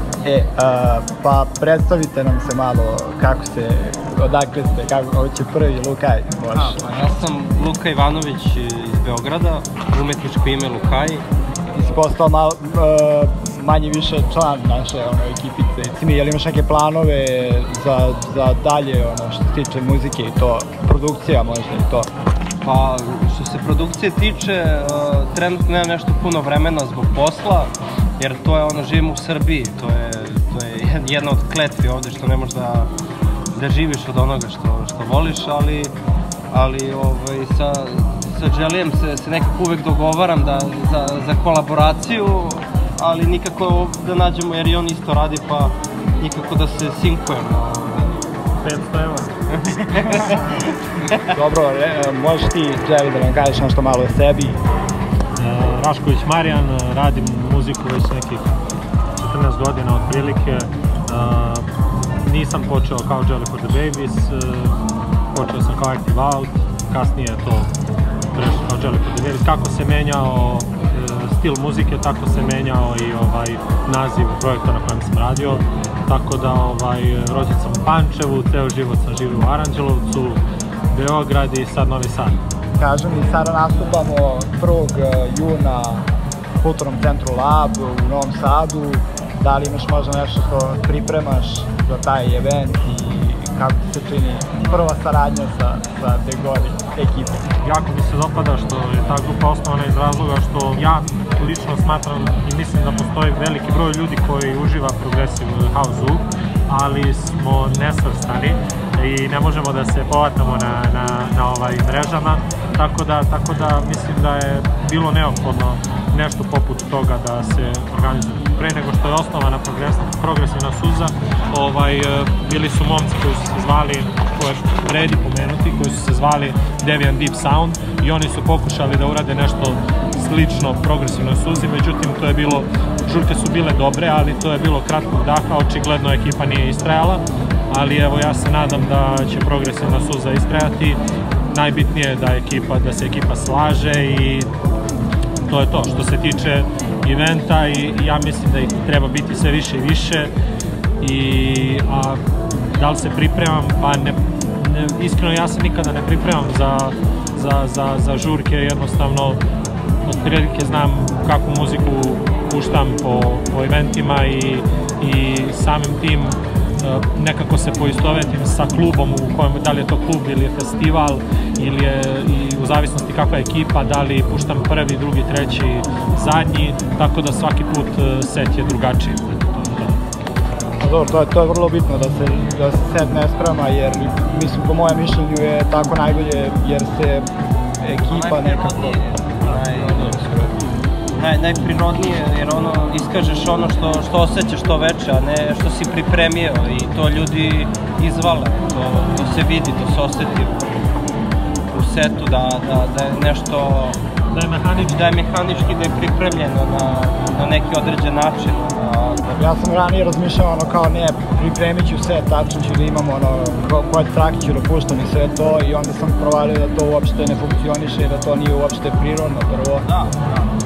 E, a, pa predstavite nam se malo kako ste, odakle ste, kako, hoće prvi Lukaj, može. A, pa ja sam Luka Ivanović iz Beograda, umetničko ime Lukaj. Ti si postao malo, uh, manje više član naše ono, ekipice. Ti mi, je li imaš neke planove za, za dalje, ono, što se tiče muzike i to, produkcija možda i to? Pa, što se produkcije tiče, uh, trenutno nemam nešto puno vremena zbog posla, jer to je ono, živim u Srbiji, to je, to je jedna od kletvi ovde što ne možeš da, živiš od onoga što, što voliš, ali, ali ovaj, sa, sa Dželijem se, se nekako uvek dogovaram da, za, za kolaboraciju, ali nikako da nađemo, jer i on isto radi, pa nikako da se sinkujemo. 500 evra. Dobro, re, možeš ti, Jerry, da nam kažeš nešto malo o sebi? E, Rašković Marijan, radim muziku već nekih 14 godina otprilike. E, nisam počeo kao Jelly for the Babies, e, počeo sam kao Active Out, kasnije je to prešao kao Jelly for the Babies. Kako se menjao e, stil muzike, tako se menjao i ovaj naziv projekta na kojem sam radio. Tako da ovaj, rođen sam u Pančevu, ceo život sam živio u Aranđelovcu, Beograd i sad Novi Sad. Kažem mi, sada nastupamo 1. juna u Kulturnom centru Lab u Novom Sadu. Da li imaš možda nešto što pripremaš za taj event i kako se čini prva saradnja sa, sa Degori ekipom? Jako mi se dopada što je ta grupa osnovana iz razloga što ja lično smatram i mislim da postoji veliki broj ljudi koji uživa progresiv house ali smo nesvrstani i ne možemo da se povatamo na, na, na ovaj mrežama, tako da, tako da mislim da je bilo neophodno nešto poput toga da se organizuje. Pre nego što je osnovana progresivna suza, ovaj, e, bili su momci koji su se zvali, koje vredi pomenuti, koji su se zvali Deviant Deep Sound i oni su pokušali da urade nešto slično progresivnoj suzi, međutim to je bilo, žurke su bile dobre, ali to je bilo kratkog daha, očigledno ekipa nije istrajala, ali evo ja se nadam da će progresivna suza istrajati, najbitnije je da ekipa, da se ekipa slaže i to je to. Što se tiče eventa i ja mislim da ih treba biti sve više i više. I a, da li se pripremam, pa ne, ne, iskreno ja se nikada ne pripremam za, za, za, za žurke, jednostavno otprilike znam kakvu muziku puštam po, po eventima i, i samim tim nekako se poistovetim sa klubom u kojem, da li je to klub ili je festival ili je i u zavisnosti kakva je ekipa, da li puštam prvi, drugi, treći, zadnji, tako da svaki put set je drugačiji. Pa dobro, to je, to je vrlo bitno da se, da se set ne sprema jer mislim po mojem mišljenju je tako najbolje jer se ekipa nekako... naj, najprirodnije, jer ono, iskažeš ono što, što osjećaš to veče, a ne što si pripremio i to ljudi izvale, to, to se vidi, to se osjeti u setu, da, da, da je nešto da je mehanički, da je, mehanički, da je pripremljeno na, na neki određen način. Da, da... Ja sam ranije razmišljao ono kao ne, pripremit ću set, tačno ću da imam ono, ko, koje trake ću da puštam i sve to i onda sam provalio da to uopšte ne funkcioniše i da to nije uopšte prirodno prvo. Da, da